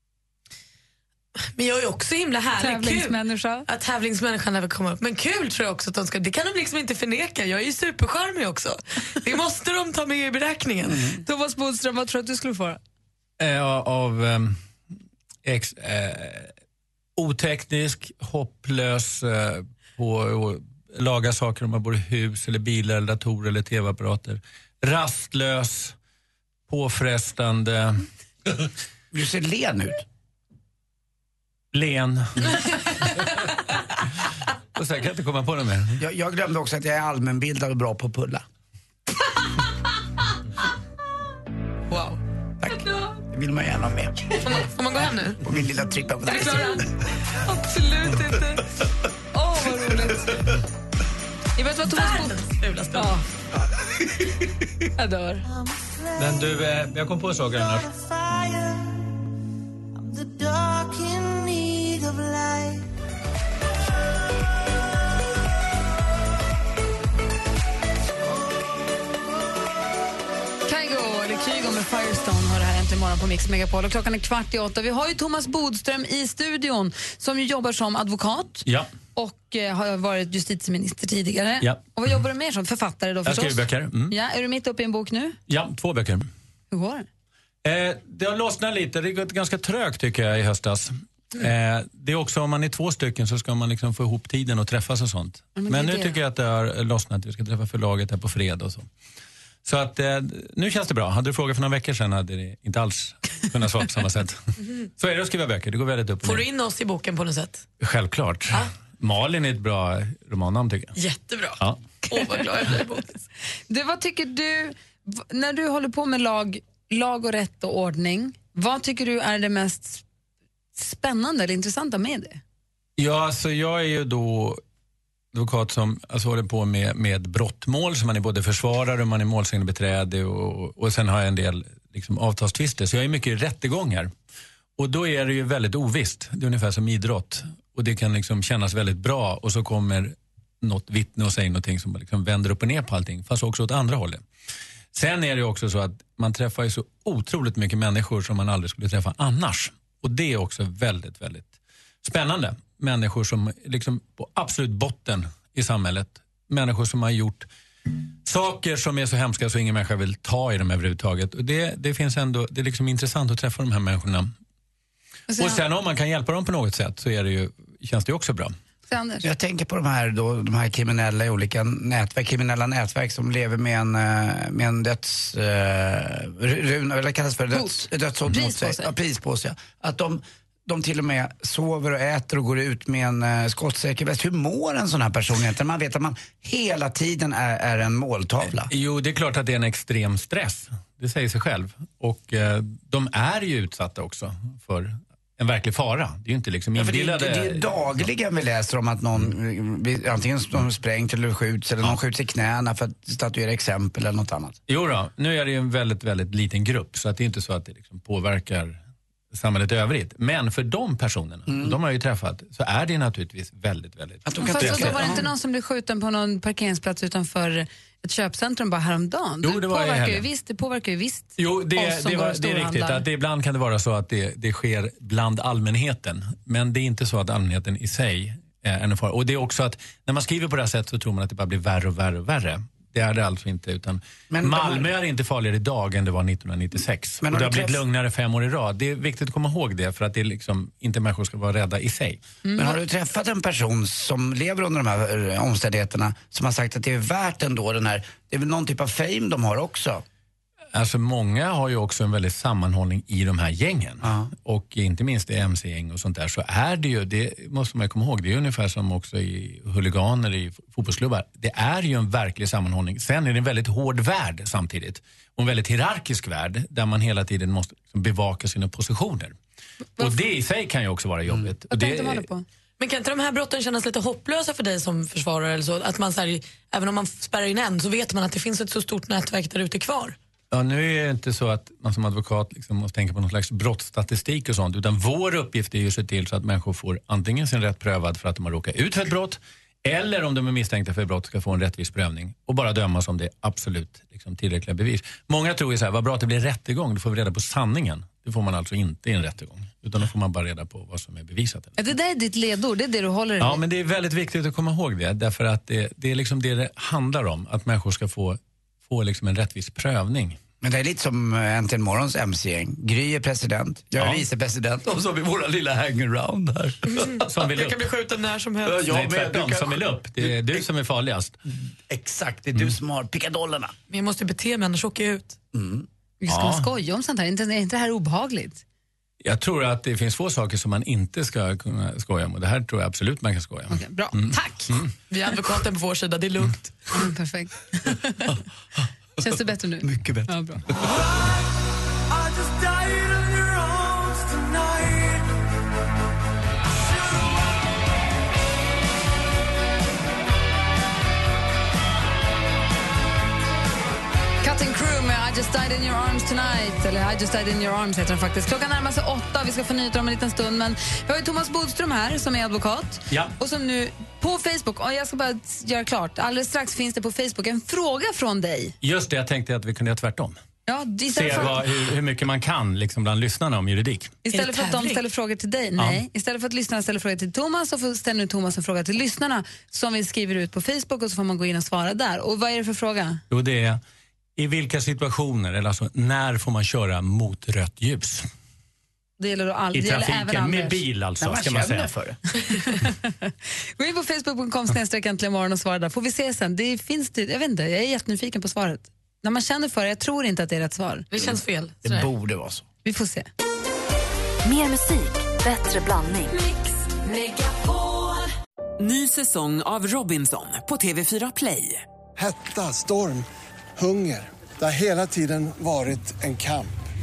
Men jag är också himla härlig. Tävlingsmänniska. Kul. Att tävlingsmänniskan väl komma upp. Men kul tror jag också att de ska, det kan de liksom inte förneka. Jag är ju supercharmig också. Det måste de ta med i beräkningen. Thomas Bodström, vad tror du att du skulle få? Eh, av ehm, ex, eh, oteknisk, hopplös eh, på att laga saker om man bor i hus, eller bilar, eller datorer eller tv-apparater. Rastlös, påfrestande, Du ser len ut. Len. och sen kan jag inte komma på något mer. Jag, jag glömde också att jag är allmänbildad och bra på att pulla. Wow. Tack. Det vill man gärna ha med. Får man, får man gå hem nu? På min lilla trippa på Är vi klara? Absolut inte. Åh, vad roligt. Jag vet vad Thomas Bodström... Fulaste. Ja. Jag dör. Men du, eh, jag kom på saker annars. Kygo, eller Kygo med Firestone har det här äntligen morgon på Mix Megapol. Och klockan är kvart i åtta. Vi har ju Thomas Bodström i studion som ju jobbar som advokat Ja, och eh, har varit justitieminister tidigare. Ja. Och vad jobbar du mer som? Författare då jag förstås? skriver böcker. Mm. Ja, är du mitt uppe i en bok nu? Ja, två böcker. Hur går det? Eh, det har lossnat lite. Det har gått ganska trögt tycker jag i höstas. Eh, det är också om man är två stycken så ska man liksom få ihop tiden och träffas och sånt. Ja, men men nu det. tycker jag att det har lossnat. Vi ska träffa förlaget här på fredag och så. Så att eh, nu känns det bra. Hade du frågat för några veckor sedan hade det inte alls kunnat svara på samma sätt. Så är det att skriva böcker. Det går väldigt upp och Får du in oss i boken på något sätt? Självklart. Malin är ett bra romannamn tycker jag. Jättebra. Ja. Åh, vad glad jag blir. Du, vad tycker du, när du håller på med lag, lag och rätt och ordning, vad tycker du är det mest spännande eller intressanta med det? Ja, alltså jag är ju då advokat som alltså, håller på med, med brottmål, så man är både försvarare och man är målsägandebiträde och, och sen har jag en del liksom, avtalstvister. Så jag är mycket i rättegångar. Och då är det ju väldigt ovisst. Det är ungefär som idrott. Och det kan liksom kännas väldigt bra och så kommer något vittne och säger någonting som liksom vänder upp och ner på allting, fast också åt andra hållet. Sen är det också så att man träffar ju så otroligt mycket människor som man aldrig skulle träffa annars. Och det är också väldigt, väldigt spännande. Människor som liksom på absolut botten i samhället. Människor som har gjort saker som är så hemska så ingen människa vill ta i dem överhuvudtaget. Och det, det finns ändå, det är liksom intressant att träffa de här människorna. Och sen om man kan hjälpa dem på något sätt så är det ju, känns det också bra. Anders? Jag tänker på de här, då, de här kriminella i olika nätverk, kriminella nätverk som lever med en, eh, med en döds... Eh, run, eller kallas för döds, dödshot mot sig. Prispåse. Ja, prispåse. ja. Att de, de till och med sover och äter och går ut med en uh, skottsäker väst. Hur mår en sån här person egentligen? Man vet att man hela tiden är, är en måltavla. Jo, det är klart att det är en extrem stress. Det säger sig själv. Och eh, de är ju utsatta också för en verklig fara. Det är ju inte liksom Ja, för det, är, inbillade... det är dagligen vi läser om att någon, eh, antingen sprängt eller skjuts eller någon skjuts i knäna för att statuera exempel eller något annat. Jo då, nu är det ju en väldigt, väldigt liten grupp så att det är inte så att det liksom påverkar samhället i övrigt. Men för de personerna, och de har ju träffat, så är det naturligtvis väldigt, väldigt Att de Fast kan så tycka- var det inte någon som blev skjuten på någon parkeringsplats utanför ett köpcentrum bara häromdagen? Jo, det i påverkar ju visst, det påverkar ju visst Jo, det, oss som det, var, det är riktigt. Att det, ibland kan det vara så att det, det sker bland allmänheten. Men det är inte så att allmänheten i sig är en fara. Och det är också att när man skriver på det här sättet så tror man att det bara blir värre och värre och värre. Det är det alltså inte. Utan Men Malmö är inte farligare idag än det var 1996. Men och det har blivit träff- lugnare fem år i rad. Det är viktigt att komma ihåg det för att det är liksom, inte människor ska vara rädda i sig. Men har du träffat en person som lever under de här eh, omständigheterna som har sagt att det är värt ändå den här, det är väl någon typ av fame de har också? Alltså många har ju också en väldig sammanhållning i de här gängen. Och inte minst i mc-gäng och sånt där så är det ju, det måste man ju komma ihåg, det är ungefär som också i huliganer i fotbollsklubbar. Det är ju en verklig sammanhållning. Sen är det en väldigt hård värld samtidigt. Och en väldigt hierarkisk värld där man hela tiden måste liksom bevaka sina positioner. Och det i sig kan ju också vara jobbigt. Och Vad det, tänkte man på? Men kan inte de här brotten kännas lite hopplösa för dig som försvarare? Eller så? Att man, så här, även om man spärrar in en så vet man att det finns ett så stort nätverk där ute kvar. Ja, nu är det inte så att man som advokat liksom måste tänka på någon slags brottsstatistik och sånt. Utan vår uppgift är ju att se till så att människor får antingen sin rätt prövad för att de har råkat ut för ett brott eller om de är misstänkta för ett brott ska få en rättvis prövning och bara dömas om det är absolut liksom, tillräckliga bevis. Många tror ju så här, vad bra att det blir rättegång, då får vi reda på sanningen. Det får man alltså inte i en rättegång. Utan då får man bara reda på vad som är bevisat. Ja, det där är ditt ledord, det är det du håller dig Ja, men det är väldigt viktigt att komma ihåg det. Därför att det, det är liksom det det handlar om. Att människor ska få, få liksom en rättvis prövning. Men det är lite som eh, Äntligen Morgons MC-gäng. Gry är president, jag är Ja. vicepresident och så har vi våra lilla hangaround här. Som vill Jag upp. kan bli skjuten när som helst. Ja, Nej, tvärtom, kan- som vill upp. Det är du som är farligast. Exakt, det är du som har pickadollerna. Men jag måste bete mig annars åker jag ut. Vi ska Ja. skoja om sånt här, är inte, är inte det här obehagligt? Jag tror att det finns få saker som man inte ska kunna skoja om och det här tror jag absolut man kan skoja om. Okej, bra, tack! Vi har advokaten på vår sida, det är lugnt. Mm, perfekt. Känns det bättre nu? Mycket bättre. Ja, bra. Just died in your arms tonight. Eller I just died in your arms heter den faktiskt. Klockan närmar sig åtta. Vi ska få nyheter om en liten stund. Men vi har ju Thomas Bodström här som är advokat. Ja. Och som nu på Facebook, och jag ska bara göra klart, alldeles strax finns det på Facebook en fråga från dig. Just det, jag tänkte att vi kunde göra tvärtom. Ja, Se för, vad, hur, hur mycket man kan liksom, bland lyssnarna om juridik. istället för att de ställer frågor till dig, nej. Istället för att lyssnarna ställer frågor till Thomas så får- ställer nu Thomas en fråga till lyssnarna som vi skriver ut på Facebook och så får man gå in och svara där. Och vad är det för fråga? Jo, det är i vilka situationer, eller alltså när får man köra mot rött ljus? Det gäller all, I det gäller även trafiken, med Anders. bil alltså, När man ska man känner säga. för det. Gå in på facebook.com snedstreck äntligen morgon och svara där. Får vi se sen. Det finns det, jag vet inte, jag är jättenyfiken på svaret. När man känner för det, jag tror inte att det är rätt svar. Det känns fel. Det Sådär. borde vara så. Vi får se. Mer musik, bättre blandning. Ny säsong av Robinson på TV4 Play. Hetta, storm, hunger. Det har hela tiden varit en kamp.